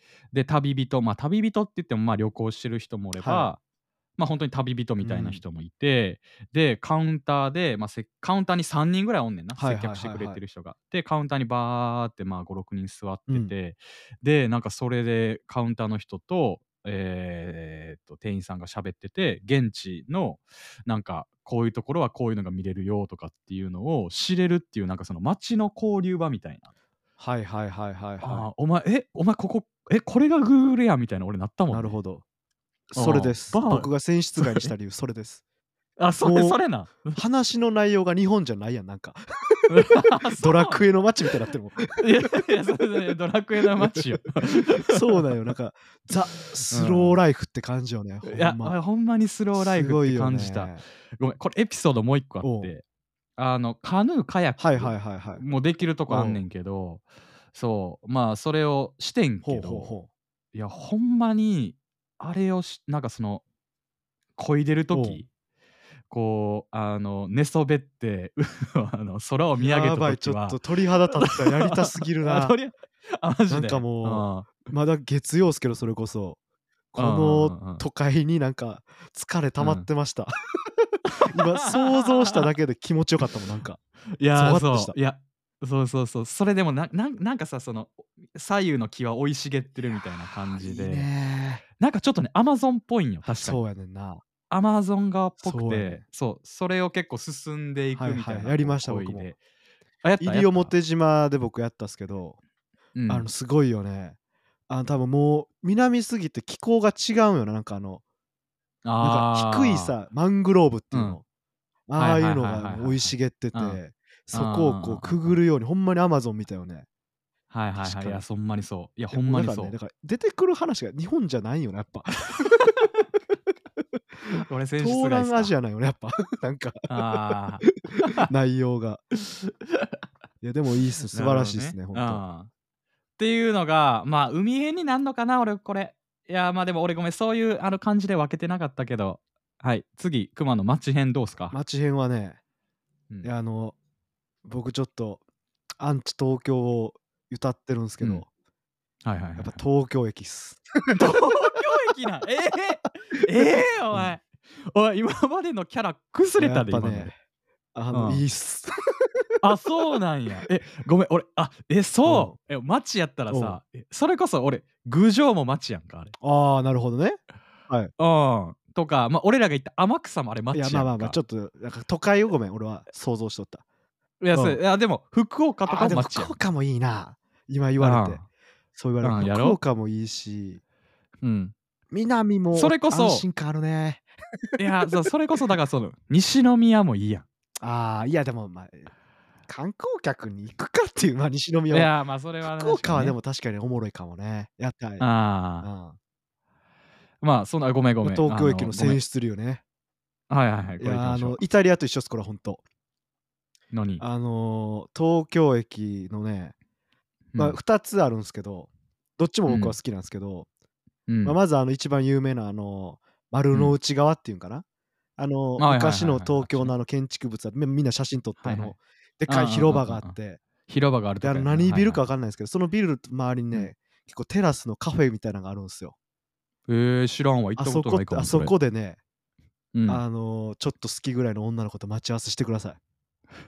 で旅人まあ旅人って言ってもまあ旅行してる人もおれば、はまあ本当に旅人みたいな人もいて、でカウンターで、まあ、せカウンターに3人ぐらいおんねんな、はいはいはいはい接客してくれてる人がでカウンターにバーってまあ56人座ってて、でなんかそれでカウンターの人とえーっと店員さんが喋ってて現地のなんかこういうところはこういうのが見れるよとかっていうのを知れるっていうなんかその街の交流場みたいな、はいはいはいはいあはーお前えお前ここえこれが Google やみたいな俺なったいもん、ね、なるほどうんそれですバー僕が選出外にした理由そ れですあそれもうそれな話の内容が日本じゃないやんなんか ドラクエの街みたいになってるもんエ いやいやそれそれドラクエの街よ そうだよなんかザ・スローライフって感じよね、い ほやんまほんまにスローライすごフっいてよ感ねじた、ごめんこれエピソードもう一個あってあのカヌーカヤック、はいはいはいはいもうできるとこあんねんけど、そうまあそれをしてんほけうどほうほいやほんまにあれをしなんかそのこいでるうん時こうあの寝そべって あの空を見上げやたばい、時ちょはっと鳥肌立った。やりたすぎるあ なと。りあえずあマジでなんかもうんまだ月曜っすけど、それこそ。このうんうんうん都会になんか疲れ溜まって ました。今、想像しただけで気持ちよかったもん、なんか。いやーゾワッとしそたういやそうそうそうそれでもななんなんかさその左右の木は生い茂ってるみたいな感じでいいねなんかちょっとねアマゾンっぽいんよ確かにそうやねんな。アマゾン側っぽくてそ,、そううやねそれを結構進んでいくみたいな、はいはいやりましたこう僕も行為であやった西表島で僕やったっすけど、やったあうんのすごいよね。あの多分もう南すぎて気候が違うよな。なんかあの、なんあかー低いさ、マングローブっていうの。ああいうのはいはいはいがはいはい生い茂っててうん、そこをこうくぐるように、ほんまにアマゾンみたいよね。はいはい確はかいにいやそんまにそういやほんまにだかそらう、ねだから出てくる話が日本じゃないよね、やっ ぱ。俺選手東すらいっす南かアジアなんよね、やっぱ。 な んかあ内容が。いや、でもいいっす。素晴らしいっすね、ほほんんとと。っていうのがまあ海辺になんのかな俺これいやまあでも俺ごめんそういうあの感じで分けてなかったけどはい次熊の町編どうすか、街編はね、うんいやあの、僕ちょっと、アンチ東京を歌ってるんですけど、うんはいはいはい、やっぱ東京駅っす。 東京駅なええええお前、おい今までのキャラ崩れやたっでぱ今のでね、あの、うんいいっす。 あそうなんやえごめん俺あえそう、え町やったらさ、えそれこそ俺郡上も町やんかあれああ、なるほどね。うんとかまあ俺らが言った天草もあれ町いやや、んかまあまあまあ、ちょっと、なんか都会をごめん、俺は想像しとった。いや、そううんいやでも福岡とあかーでもも町福やん岡もいいな。今言われて。そう言わうんれやて。ろ福岡もいいし、うん、うん南もそれこそ安心感あるね。いやそうそれこそだからその 西宮もいいやんああ、いやでもまあ、観光客に行くかっていう、まあ西い宮は。やまあそれはね福岡はで確も確かにおもろいかもね。やったい。かにねああうまあそんなごめんごんめん東京駅あのごめ選ん出るよね。はいはいはいこれ行いきやあましょうのイタリアと一緒です、これ本当。何あのー東京駅のね、まうあん2つあるんですけど、どっちも僕は好きなんですけど、うんまあまずあの一番有名なあの丸の内側っていうんかな。あはいのはいはいはい昔の東京のあの建築物はみみんな写真撮ったあはいはのでっかい広場があって広場があるとでこあやのな何ビルかは分かんないですけど、そのビルの周りにね、うん結構テラスのカフェみたいなのがあるんですよ。いはいえー、知らんわ行あったそこことっないかてもあそこでね、れうんあのーちょっと好きぐらいの女の子と待ち合わせしてく ださい。